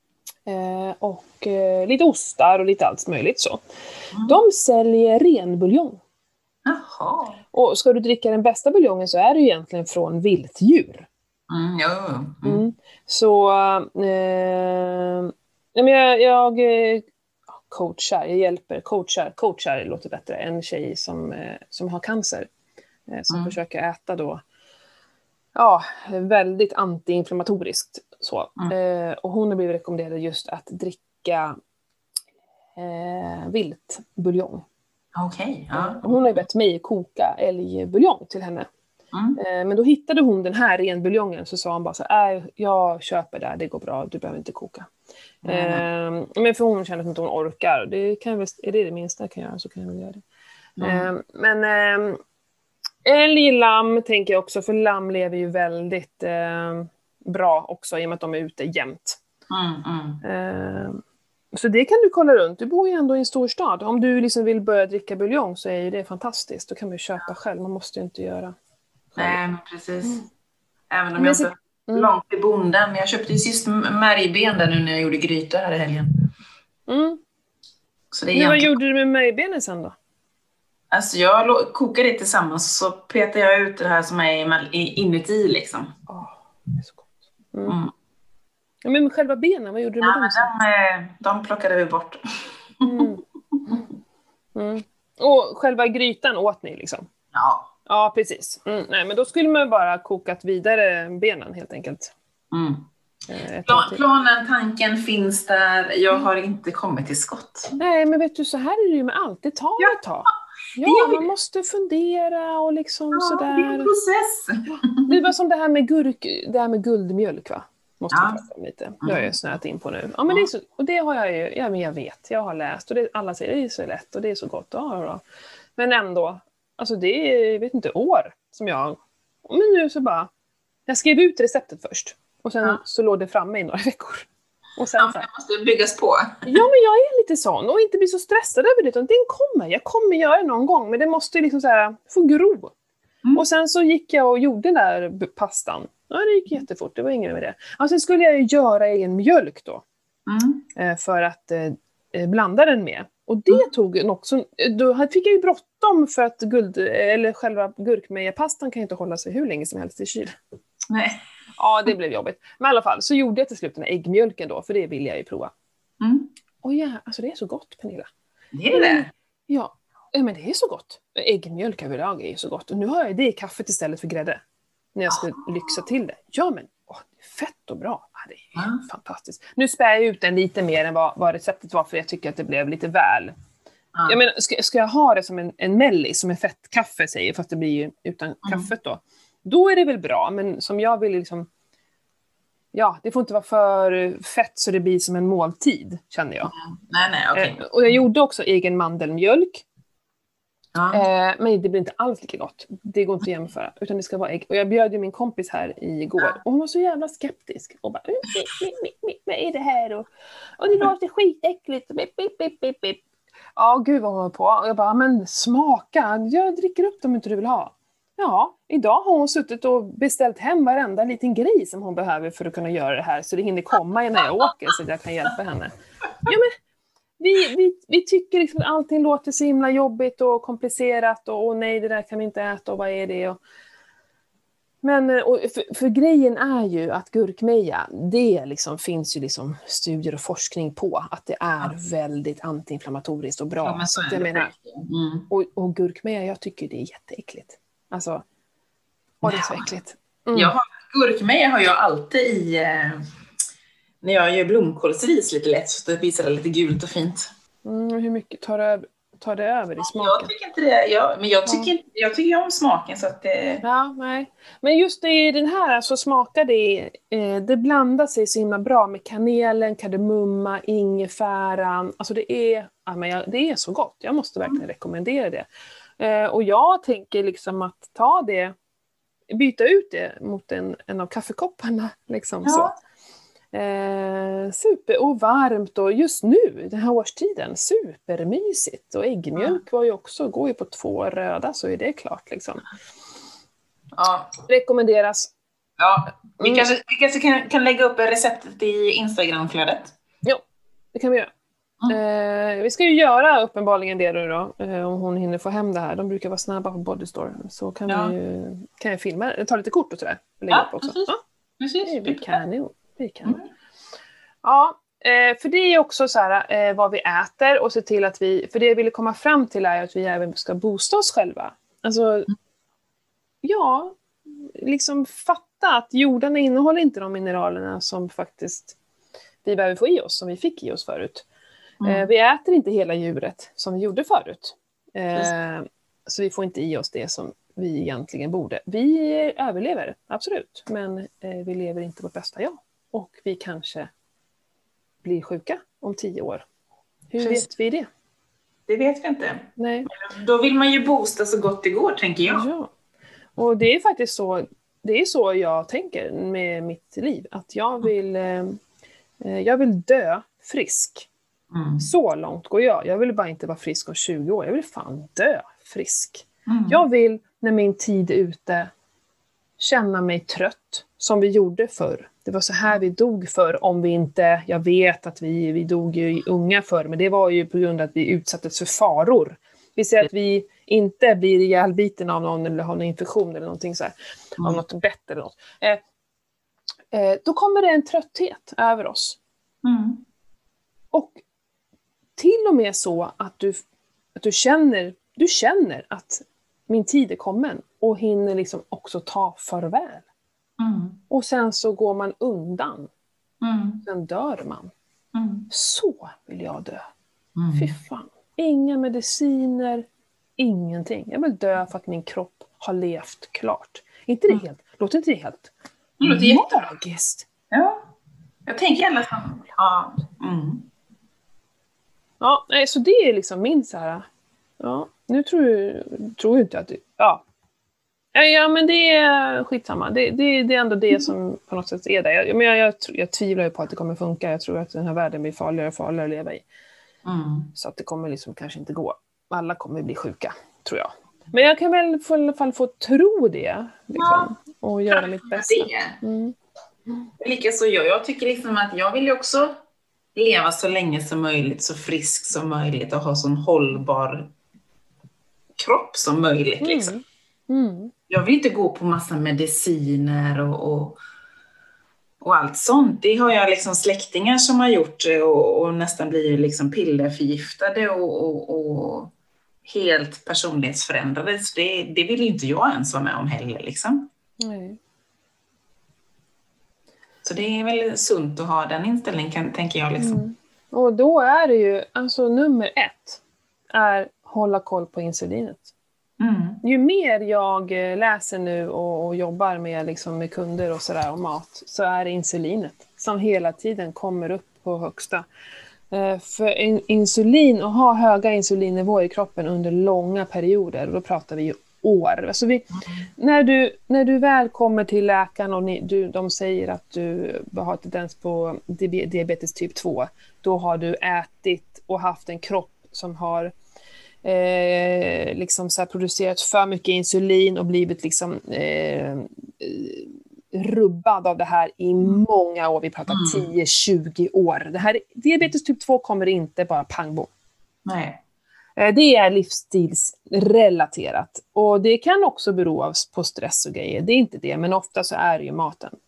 eh, och eh, lite ostar och lite allt möjligt så. Mm. De säljer renbuljong. Jaha. Och ska du dricka den bästa buljongen så är det egentligen från viltdjur. Mm, jo. Mm. Mm. Så eh, jag, jag coachar, jag hjälper, coachar, coachar låter bättre, en tjej som, eh, som har cancer. Eh, som Mm. försöker äta då, ja, väldigt antiinflammatoriskt. Så. Mm. Eh, och hon har blivit rekommenderad just att dricka eh, viltbuljong. Okej. ja. Och Hon har ju bett mig koka älgbuljong till henne. Mm. Eh, Men då hittade hon den här renbuljongen så sa hon bara så här, "Äh, jag köper det, det går bra, du behöver inte koka. Mm. Men för hon känner att inte hon orkar. Det kan väl, är det det minsta jag kan göra så kan jag väl göra det. Mm. Eh, men eh, älg, lamm tänker jag också, för lamm lever ju väldigt bra också i och med att de är ute jämt. Mm, mm. Så det kan du kolla runt. Du bor ju ändå i en stor stad. Om du liksom vill börja dricka buljong så är ju det fantastiskt. Då kan man ju köpa själv. Man måste ju inte göra Nej, men precis. Även om jag så- inte Mm. långt till bonden. Men jag köpte ju sist märgben där nu när jag gjorde grytor här i helgen. Mm. Så det är Men vad gjorde du med märgbenen sen då? Alltså jag kokar det tillsammans så petar jag ut det här som är inuti liksom. Åh, det är så gott. Mm. Ja, men själva benen, vad gjorde du med Ja, dem men de, eh, de plockade vi bort. Mm. Mm. Och själva grytan åt ni liksom? Ja. Ja, precis. Mm. Nej, men då skulle man bara kokat vidare benen helt enkelt. Mm. Eh, Plan, planen, tanken finns där. Jag har inte kommit till skott. Nej, men vet du, så här är det ju med allt. Det tar Ja, ett tag. Ja, man måste fundera och liksom Ja, det är en sådär. process. Det var som det här med gurk, det här med guldmjölk va? Måste Ja. vi prata om lite. Det har jag snöat in på nu. Ja men det är så, och det har jag ju, ja men jag vet, jag har läst och det, alla säger det är så lätt och det är så gott. Ja. Men ändå, alltså det är, jag vet inte, år som jag, men nu så bara, jag skrev ut receptet först och sen Ja. så låg det framme i några veckor. Och sen Ja, så här, det måste byggas på. Ja, men jag är lite sån och inte bli så stressad över det. Utan den kommer, jag kommer göra det någon gång. Men det måste ju liksom så här, få gro. Mm. Och sen så gick jag och gjorde den där pastan. Ja, det gick jättefort, det var inget med det. Och sen skulle jag ju göra egen mjölk då. Mm. eh, För att eh, eh, blanda den med. Och det Mm. tog också, då fick jag ju bråttom för att guld, eller själva gurkmejapastan kan ju inte hålla sig hur länge som helst i kyl. Nej. Ja, det blev jobbigt. Men i alla fall, så gjorde jag till slut den här äggmjölken då, för det vill jag ju prova. Mm. Och ja, alltså det är så gott Pernilla. Det är det. Ja, ja, men det är så gott. Äggmjölk överlag är ju så gott. Och nu har jag det i kaffet istället för grädde. När jag ska lyxa till det. Ja, men åh, fett och bra. Ja, det är Ja. fantastiskt. Nu spär jag ut den lite mer än vad, vad receptet var, för jag tycker att det blev lite väl. Ja. Jag menar, ska, ska jag ha det som en, en mellis, som en fettkaffe säger, fast det blir ju utan Mm. kaffet då. Då är det väl bra, men som jag vill liksom... Ja, det får inte vara för fett så det blir som en måltid, känner jag. Nej, nej, okej. Eh, och jag gjorde också egen mandelmjölk. Ja. Eh, men det blir inte alls lika gott. Det går inte att jämföra. Utan det ska vara ägg. Och jag bjöd ju min kompis här igår. Och hon var så jävla skeptisk. Och bara, "Mm, vad är det här? Och, och det låter skitäckligt. Bip, bip, bip, bip, bip. Ja, gud vad hon var på. Och jag bara, men smaka. Jag dricker upp dem om inte du vill ha. Ja, idag har hon suttit och beställt hem varenda liten grej som hon behöver för att kunna göra det här. Så det hinner komma när jag åker så att jag kan hjälpa henne. Ja, men vi, vi, vi tycker liksom att allting låter så himla jobbigt och komplicerat och, och nej, det där kan vi inte äta och vad är det? Och, men eh, för, för grejen är ju att gurkmeja, det liksom, finns ju liksom studier och forskning på att det är väldigt antiinflammatoriskt och bra. Ja, men jag menar. Mm. och, och gurkmeja, jag tycker det är jätteäckligt. Alltså, och det är så äckligt. Mm. Jag har, gurkmeja har jag alltid i eh, när jag gör blomkålsris lite lätt så det visar det lite gult och fint. Mm, hur mycket tar över- tar det över i Jag smaken. tycker inte det. Jag, men jag tycker, inte- jag tycker om smaken så att det... Ja, nej. Men just det, i den här så smakar det, eh, det blandar sig så himla bra med kanelen, kardemumma, ingefäran. Alltså det är, ja, men jag, det är så gott. Jag måste verkligen rekommendera det. Eh, och jag tänker liksom att ta det, byta ut det mot en, en av kaffekopparna. Liksom, så. Ja. Eh, super och varmt och just nu, den här årstiden, supermysigt. Och äggmjölk var ju också, går ju på två röda så är det klart liksom. Ja. Rekommenderas. ja. Vi Mm. kanske, vi kanske kan, kan lägga upp receptet i Instagramflödet. Det kan vi göra. Eh, vi ska ju göra uppenbarligen det nu då, eh, om hon hinner få hem det här. De brukar vara snabba på Bodystore. Så kan, Ja. vi, kan jag filma, ta lite kort och sådär. och lägga Ja, upp också. precis. Ja, Precis. det blir kanon. Blir kanon. Mm. Ja, eh, för det är också så här, eh, vad vi äter och se till att vi, för det jag ville komma fram till är att vi även ska boosta oss själva. Alltså, ja, liksom fatta att jordarna innehåller inte de mineralerna som faktiskt vi behöver få i oss, som vi fick i oss förut. Eh, Mm. vi äter inte hela djuret som vi gjorde förut. Eh, så vi får inte i oss det som vi egentligen borde. Vi överlever, absolut, men vi lever inte vårt bästa jag. Och vi kanske blir sjuka om tio år. Hur Precis. vet vi det? Det vet vi inte. Nej. Då vill man ju boosta så gott det går, tänker jag. Ja. Och det är faktiskt så, det är så jag tänker med mitt liv. Att jag vill, eh, eh, jag vill dö frisk. Mm. Så långt går jag. Jag vill bara inte vara frisk om 20 år. Jag vill fan dö frisk. Mm. Jag vill, när min tid är ute, känna mig trött, som vi gjorde förr. Det var så här vi dog förr, om vi inte... Jag vet att vi, vi dog ju unga förr, men det var ju på grund av att vi utsattes för faror. Vi säger att vi inte blir ihjälbiten av någon eller har någon infektion eller någonting så här, av Mm. något bett eller något. Eh, eh, då kommer det en trötthet över oss. Mm. Och till och med så att du, att du, känner, du känner att min tid är kommen och hinner liksom också ta farväl. Mm. Och sen så går man undan. Mm. Sen dör man. Mm. Så vill jag dö. Mm. Fy fan. Inga mediciner, ingenting. Jag vill dö för att min kropp har levt klart. Inte det helt, låter inte det helt Det låter jättebra. magiskt? Ja. Jag tänker alla som... Ja. Mm. Ja, nej, så det är liksom min så här. Ja, nu tror jag tror inte att ja. Nej, Ja, men det är skitsamma. Det, det, det är ändå det som på något sätt är där. Jag, men jag, jag, jag tvivlar ju på att det kommer funka. Jag tror att den här världen blir farligare och farligare att leva i. Mm. Så att det kommer liksom kanske inte gå. Alla kommer bli sjuka, tror jag. Men jag kan väl i alla fall få tro det. Liksom, och göra mitt bästa. Mm. Likaså jag. Jag tycker liksom att jag vill ju också leva så länge som möjligt, så frisk som möjligt och ha sån hållbar kropp som möjligt. Liksom. Mm. Mm. Jag vill inte gå på massa mediciner och, och, och allt sånt. Det har jag liksom släktingar som har gjort det och, och nästan blir liksom pillerförgiftade och, och, och helt personlighetsförändrade. Så det, det vill inte jag ens vara med om heller. Liksom. Nej. Så det är väl sunt att ha den inställningen, kan, tänker jag. Liksom. Mm. Och då är det ju, alltså nummer ett, är hålla koll på insulinet. Mm. Ju mer jag eh, läser nu och, och jobbar med, liksom, med kunder och sådär och mat, så är det insulinet som hela tiden kommer upp på högsta. Eh, för in, insulin, och ha höga insulinnivåer i kroppen under långa perioder, och då pratar vi ju år. Alltså vi, när, du, när du väl kommer till läkaren och ni, du, de säger att du har tendens på diabe- diabetes typ 2, då har du ätit och haft en kropp som har eh, liksom så producerat för mycket insulin och blivit liksom eh, eh, rubbad av det här i många år. Vi pratar 10-20 år. Det här, diabetes typ 2 kommer inte bara pang bom. Nej. Eh, Det är livsstilsrelaterat. Och det kan också bero på stress och grejer. Det är inte det, men ofta så är det ju maten.